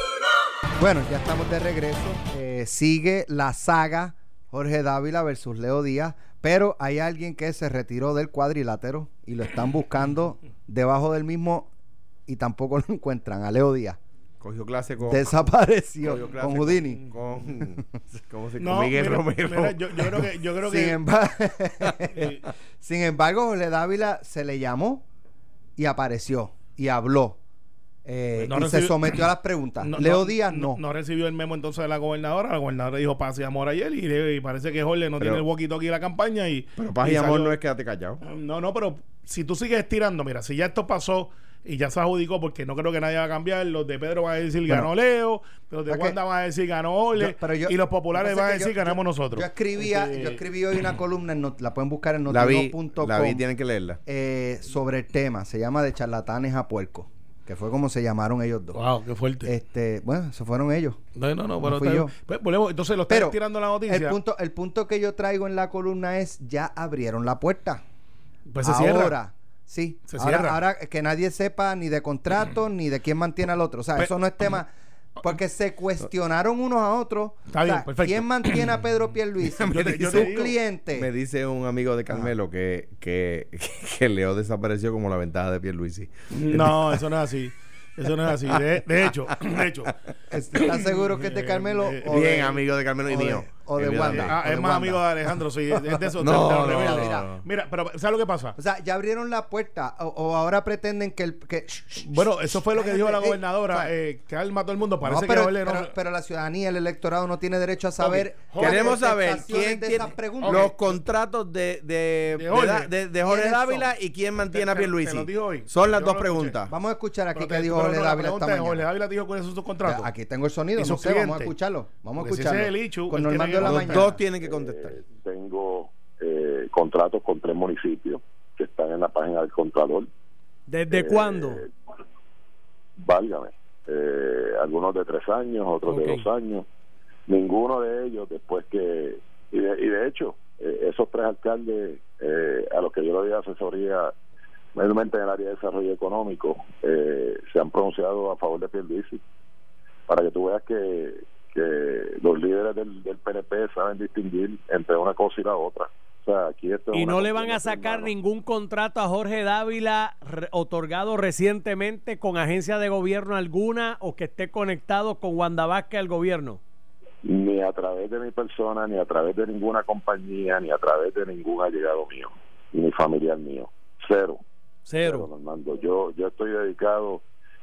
Bueno, ya estamos de regreso. Eh, sigue la saga Jorge Dávila versus Leo Díaz, pero hay alguien que se retiró del cuadrilátero y lo están buscando debajo del mismo y tampoco lo encuentran. A Leo Díaz Cogió clase con... desapareció cogió clase con Houdini. Con, ¿cómo se- con No, Miguel mira, Romero. mira, yo, yo creo que... Yo creo Sin, que eh, embar- Sin embargo, Jorge Dávila se le llamó y apareció y habló eh, Pues no y se recibió- sometió a las preguntas. No, Leo no, Díaz no. No recibió el memo entonces de la gobernadora. La gobernadora dijo paz y amor ayer y, le- y parece que Jorge no Pero- tiene el walkie-talkie de la campaña. Y, Pero paz y amor no es quédate callado. No, no, pero si tú sigues estirando, mira, si ya esto pasó y ya se adjudicó porque no creo que nadie va a cambiar, los de Pedro van a decir ganó Leo, los de es que- Wanda van a decir ganó Ole Yo- pero yo- y los populares lo que van a pasa es que decir yo- ganamos yo- nosotros. Yo escribía, Este, yo escribí hoy una columna, en not- la pueden buscar en La vi, notiuno.com la vi, tienen que leerla. eh, sobre el tema, se llama de charlatanes a puerco, que fue como se llamaron ellos dos. Wow, qué fuerte. Este, bueno, se fueron ellos. no, no, no, pero fui está- yo. pues, volvemos, entonces lo están Pero estirando la noticia. el punto, el punto que yo traigo en la columna es ya abrieron la puerta. pues se ahora, cierra. sí. Se ahora, cierra. ahora que nadie sepa ni de contrato ni de quién mantiene al otro. O sea, Pe- eso no es tema. Porque se cuestionaron unos a otros. Está O bien, sea, perfecto. ¿Quién mantiene a Pedro Pierluisi? Yo te- yo Su te digo, cliente. Me dice un amigo de Carmelo que, que, que Leo desapareció como la ventaja de Pierluisi. No, eso no es así. Eso no es así. De, de hecho, de hecho. ¿Estás seguro que es de Carmelo? Eh, o Bien, de- amigo de Carmelo y o de- mío. o de Olvídate. Wanda. eh, Ah, o de es más Wanda. amigo de Alejandro, sí. Es de esos. de- No, de los no, no, rebeldes. no. Mira, pero ¿sabes lo que pasa? O sea, ya abrieron la puerta. O, o ahora pretenden que el. Que, Bueno, eso fue lo que dijo la Cállate, gobernadora. eh, Eh, calma a todo el mundo. No, Parece pero, que Jorge no- pero- pero la ciudadanía, el electorado no tiene derecho a saber. Ok. las Queremos saber contestaciones quién de tiene esas preguntas. los contratos de, de, De de- Jorge. de- de Jorge ¿Quiénes son? Dávila y quién mantiene a Te- te- Pierluisi. te lo digo hoy. Son las Yo dos lo preguntas. Vamos a escuchar aquí pero qué te- dijo pero Jorge no, la Dávila pregunta esta es, Jorge mañana. Dávila dijo cuáles son sus contratos. Aquí tengo el sonido, Y no sus sé, vamos a clientes. escucharlo. Vamos a Porque si ese escucharlo. es el issue, con él tiene Normando que de la Los votar. mañana. dos tienen que contestar. Eh, tengo eh, contratos con tres municipios que están en la página del contador. ¿Desde cuándo? Válgame. eh, algunos de tres años, otros Ok. de dos años. Ninguno de ellos después que... Y de, y de hecho, eh, esos tres alcaldes eh, a los que yo le doy asesoría, mayormente en el área de desarrollo económico, eh, se han pronunciado a favor de Pierluisi. Para que tú veas que, que los líderes del, del PNP saben distinguir entre una cosa y la otra. O sea, aquí esto es Y una no le van cuestión a de ser sacar humano. ningún contrato a Jorge Dávila re- otorgado recientemente con agencia de gobierno alguna o que esté conectado con Wanda Vázquez al gobierno. ni a través de mi persona, ni a través de ninguna compañía, ni a través de ningún allegado mío, ni familiar mío. Cero. Cero. Normando. Yo, yo estoy dedicado